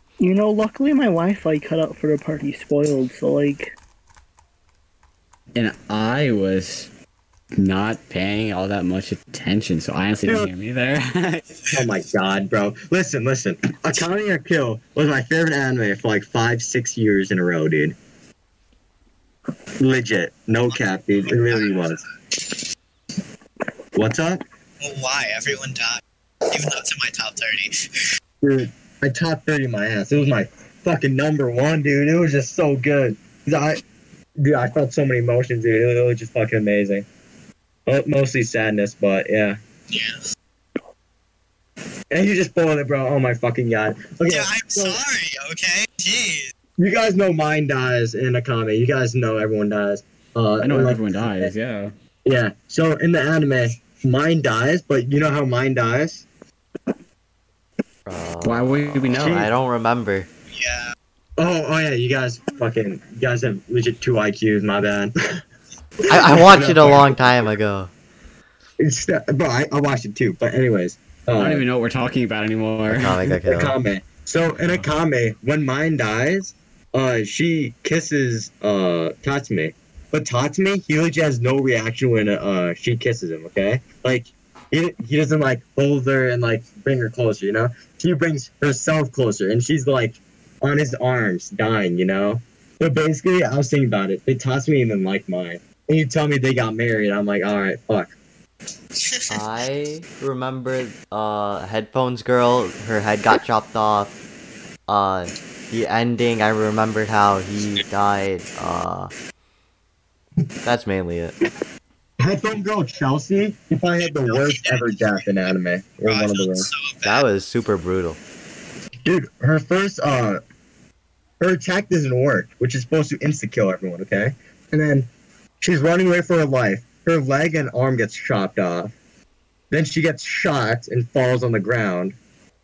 You know, luckily my Wi-Fi cut out for the party spoiled, so like, and I was not paying all that much attention, so I honestly didn't hear me there. Oh my god, bro. Listen, listen. Akane no Kill was my favorite anime for like five, six years in a row, dude. Legit. No cap, dude. It really was. What's up? Well, why? Everyone died. Even though it's in my top 30. Dude, I top 30 my ass. It was my fucking number one, dude. It was just so good. 'Cause I, dude, I felt so many emotions, dude. It, was just fucking amazing. Well, Mostly sadness, but yeah. Yeah. And you just spoiled it, bro. Oh my fucking god. Okay, Yeah, I'm so- sorry, okay? Jeez. You guys know mine dies in a comic. You guys know everyone dies. Uh, I know like- everyone dies, yeah. Yeah. So in the anime, mine dies, but you know how mine dies? Uh, Why would we know? I don't remember. Yeah. Oh, oh yeah. You guys fucking, you guys have legit two IQs. My bad. I, I watched it a long time ago. it's, bro, I, I watched it too. But anyways, uh, I don't even know what we're talking about anymore. Comic I in a kill. comic. So in a comic, when mine dies, uh, she kisses uh Tatsume, but Tatsume he legit has no reaction when uh she kisses him. Okay, like he, he doesn't like hold her and like bring her closer. You know, she brings herself closer, and she's like on his arms, dying. You know, but basically I was thinking about it. They Tatsume even like mine, and you tell me they got married. I'm like, all right, fuck. Uh, I remember uh headphones girl, her head got chopped off. Uh the ending, I remembered how he died. Uh that's mainly it. Headphone Girl Chelsea, you probably had the worst ever death in anime. Or Bro, I one of the felt worst. so bad. That was super brutal. Dude, her first uh her attack doesn't work, which is supposed to insta kill everyone, okay? And then she's running away for her life. Her leg and arm gets chopped off. Then she gets shot and falls on the ground.